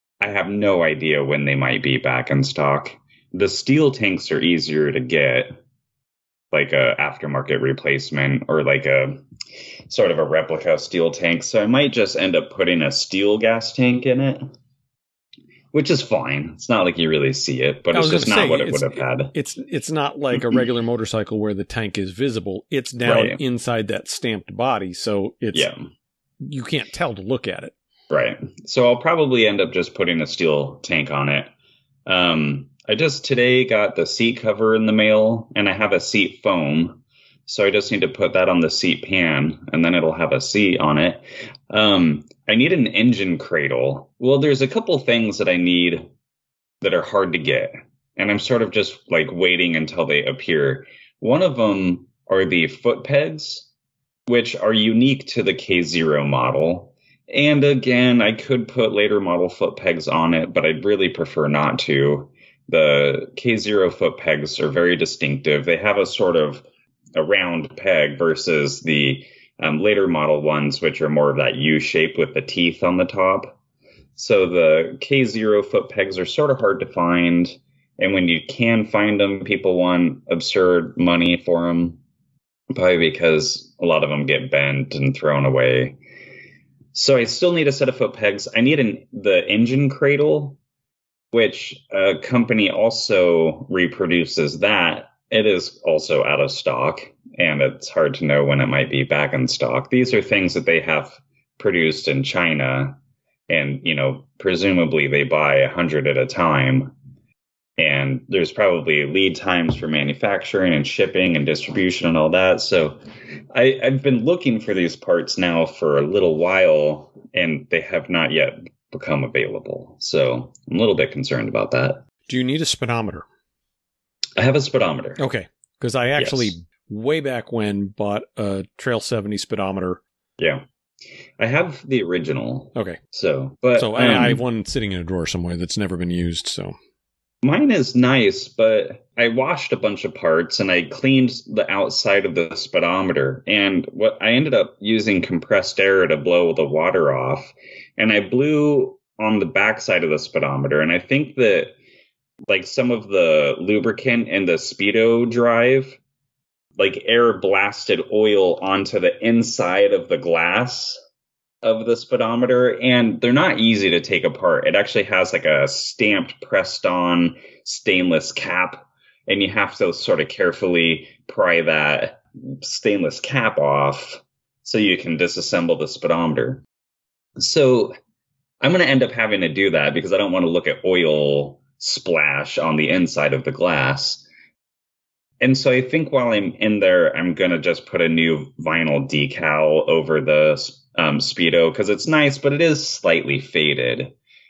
I have no idea when they might be back in stock. The steel tanks are easier to get, like a aftermarket replacement or like a sort of a replica steel tank. So I might just end up putting a steel gas tank in it, which is fine. It's not like you really see it, but it's just not say, what it would have had. It's it's not like a regular motorcycle where the tank is visible. It's down right. inside that stamped body, so it's yeah. you can't tell to look at it. Right. So I'll probably end up just putting a steel tank on it. Um, I just today got the seat cover in the mail and I have a seat foam. So I just need to put that on the seat pan and then it'll have a seat on it. Um, I need an engine cradle. Well, there's a couple things that I need that are hard to get. And I'm sort of just like waiting until they appear. One of them are the foot pegs, which are unique to the K0 model. And again, I could put later model foot pegs on it, but I'd really prefer not to. The K0 foot pegs are very distinctive. They have a sort of a round peg versus the um, later model ones, which are more of that U shape with the teeth on the top. So the K0 foot pegs are sort of hard to find. And when you can find them, people want absurd money for them, probably because a lot of them get bent and thrown away. So I still need a set of foot pegs. I need an, the engine cradle, which a company also reproduces that. It is also out of stock, and it's hard to know when it might be back in stock. These are things that they have produced in China, and you know, presumably they buy a hundred at a time and there's probably lead times for manufacturing and shipping and distribution and all that. So I, have been looking for these parts now for a little while, and they have not yet become available. So I'm a little bit concerned about that. Do you need a speedometer? I have a speedometer. Okay, because I actually yes. way back when bought a Trail 70 speedometer. Yeah. I have the original. Okay. So, but so um, I have one sitting in a drawer somewhere that's never been used. So Mine is nice, but I washed a bunch of parts and I cleaned the outside of the speedometer. And what I ended up using compressed air to blow the water off. And I blew on the backside of the speedometer. And I think that like some of the lubricant in the speedo drive, like air blasted oil onto the inside of the glass of the speedometer and they're not easy to take apart. It actually has like a stamped pressed on stainless cap and you have to sort of carefully pry that stainless cap off so you can disassemble the speedometer. So I'm going to end up having to do that because I don't want to look at oil splash on the inside of the glass. And so I think while I'm in there, I'm going to just put a new vinyl decal over the um, Speedo because it's nice, but it is slightly faded.